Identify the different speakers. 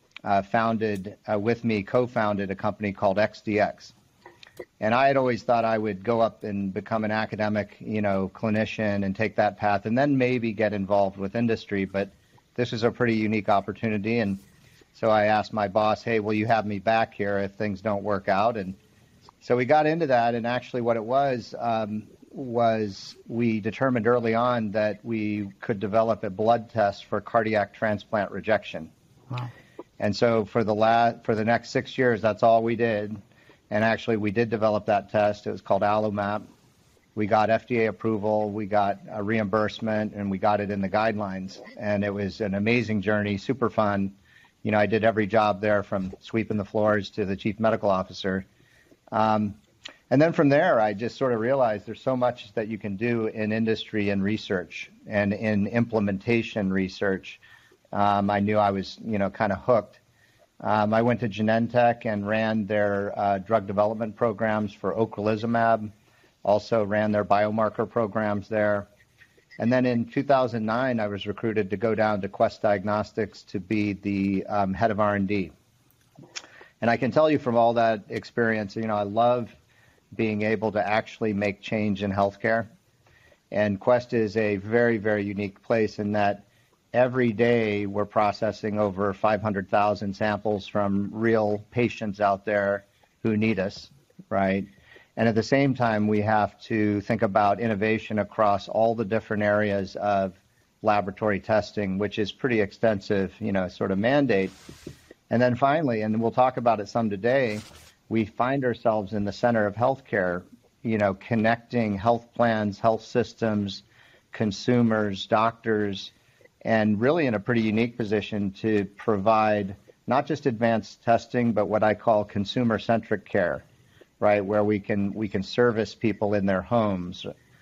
Speaker 1: uh, founded uh, with me, co-founded a company called XDX. And I had always thought I would go up and become an academic, you know, clinician and take that path, and then maybe get involved with industry. But this is a pretty unique opportunity, and so I asked my boss, hey, will you have me back here if things don't work out? And so we got into that. And actually, what it was um, was we determined early on that we could develop a blood test for cardiac transplant rejection. Wow. And so for the last for the next six years, that's all we did. And actually, we did develop that test. It was called AlloMap. We got FDA approval, we got a reimbursement, and we got it in the guidelines. And it was an amazing journey, super fun you know, I did every job there from sweeping the floors to the chief medical officer. Um, and then from there, I just sort of realized there's so much that you can do in industry and research and in implementation research. Um, I knew I was, you know, kind of hooked. Um, I went to Genentech and ran their uh, drug development programs for ocrelizumab. Also ran their biomarker programs there. And then in 2009, I was recruited to go down to Quest Diagnostics to be the um, head of R&D. And I can tell you from all that experience, you know, I love being able to actually make change in healthcare. And Quest is a very, very unique place in that every day we're processing over 500,000 samples from real patients out there who need us, right? And at the same time, we have to think about innovation across all the different areas of laboratory testing, which is pretty extensive, you know, sort of mandate. And then finally, and we'll talk about it some today, we find ourselves in the center of healthcare, you know, connecting health plans, health systems, consumers, doctors, and really in a pretty unique position to provide not just advanced testing, but what I call consumer centric care right, where we can we can service people in their homes